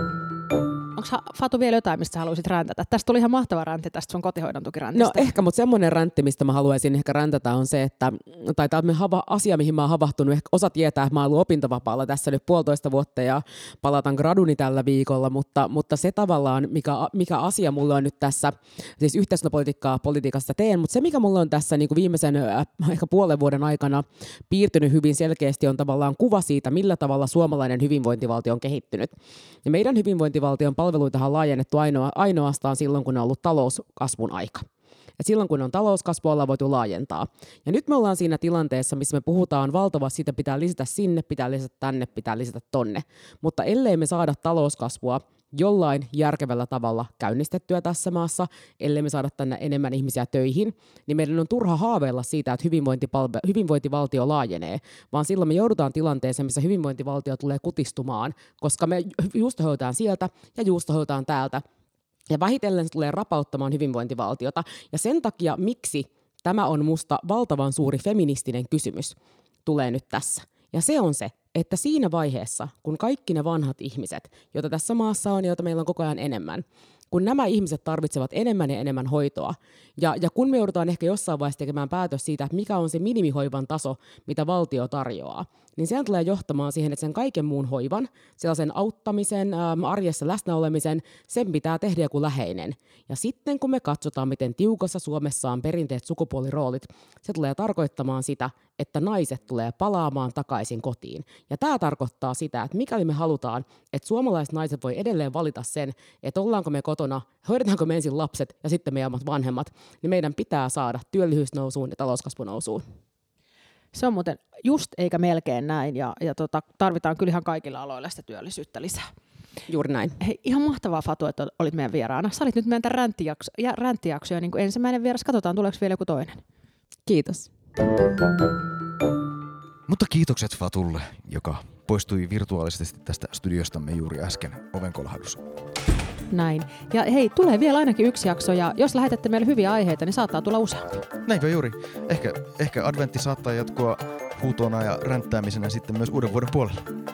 Onko Fatu vielä jotain, mistä haluaisit räntätä? Tästä tuli ihan mahtava räntti tästä sun kotihoidon tukiräntistä. No ehkä, mutta semmoinen räntti, mistä mä haluaisin ehkä räntätä on se, että, tai tämä on hava, asia, mihin mä oon havahtunut, ehkä osa tietää, että mä oon ollut opintovapaalla tässä nyt puolitoista vuotta ja palataan graduni tällä viikolla, mutta, mutta se tavallaan, mikä, mikä asia mulla on nyt tässä, siis yhteiskuntapolitiikkaa politiikasta teen, mutta se mikä mulla on tässä niin kuin viimeisen äh, ehkä puolen vuoden aikana piirtynyt hyvin selkeästi on tavallaan kuva siitä, millä tavalla suomalainen hyvinvointivaltio on kehittynyt. Ja meidän hyvinvointivaltion palveluita on laajennettu ainoa, ainoastaan silloin, kun on ollut talouskasvun aika. Ja silloin, kun on talouskasvua, ollaan voitu laajentaa. Ja nyt me ollaan siinä tilanteessa, missä me puhutaan valtavasti, siitä pitää lisätä sinne, pitää lisätä tänne, pitää lisätä tonne. Mutta ellei me saada talouskasvua jollain järkevällä tavalla käynnistettyä tässä maassa, ellei me saada tänne enemmän ihmisiä töihin, niin meidän on turha haaveilla siitä, että hyvinvointivaltio laajenee, vaan silloin me joudutaan tilanteeseen, missä hyvinvointivaltio tulee kutistumaan, koska me juustohoitaan sieltä ja juustohoitaan täältä, ja vähitellen se tulee rapauttamaan hyvinvointivaltiota. Ja sen takia, miksi tämä on musta valtavan suuri feministinen kysymys, tulee nyt tässä. Ja se on se, että siinä vaiheessa, kun kaikki ne vanhat ihmiset, joita tässä maassa on ja joita meillä on koko ajan enemmän, kun nämä ihmiset tarvitsevat enemmän ja enemmän hoitoa, ja, ja kun me joudutaan ehkä jossain vaiheessa tekemään päätös siitä, että mikä on se minimihoivan taso, mitä valtio tarjoaa, niin se tulee johtamaan siihen, että sen kaiken muun hoivan, sellaisen auttamisen, äm, arjessa läsnäolemisen, sen pitää tehdä joku läheinen. Ja sitten kun me katsotaan, miten tiukassa Suomessa on perinteet sukupuoliroolit, se tulee tarkoittamaan sitä, että naiset tulee palaamaan takaisin kotiin. Ja tämä tarkoittaa sitä, että mikäli me halutaan, että suomalaiset naiset voi edelleen valita sen, että ollaanko me kotona, hoidetaanko me ensin lapset ja sitten meidän omat vanhemmat, niin meidän pitää saada työllisyys nousuun ja talouskasvu nousuun. Se on muuten just eikä melkein näin, ja, ja tota, tarvitaan kyllä ihan kaikilla aloilla sitä työllisyyttä lisää. Juuri näin. Hei, ihan mahtavaa Fatu, että olit meidän vieraana. Sä olit nyt meidän ränttijakso, ja ränttijaksoja niin kuin ensimmäinen vieras. Katsotaan, tuleeko vielä joku toinen. Kiitos. Mutta kiitokset Fatulle, joka poistui virtuaalisesti tästä studiostamme juuri äsken ovenkolahdussa. Näin. Ja hei, tulee vielä ainakin yksi jakso, ja jos lähetätte meille hyviä aiheita, niin saattaa tulla useampi. Näinkö juuri? Ehkä, ehkä adventti saattaa jatkua huutona ja ränttäämisenä sitten myös uuden vuoden puolella.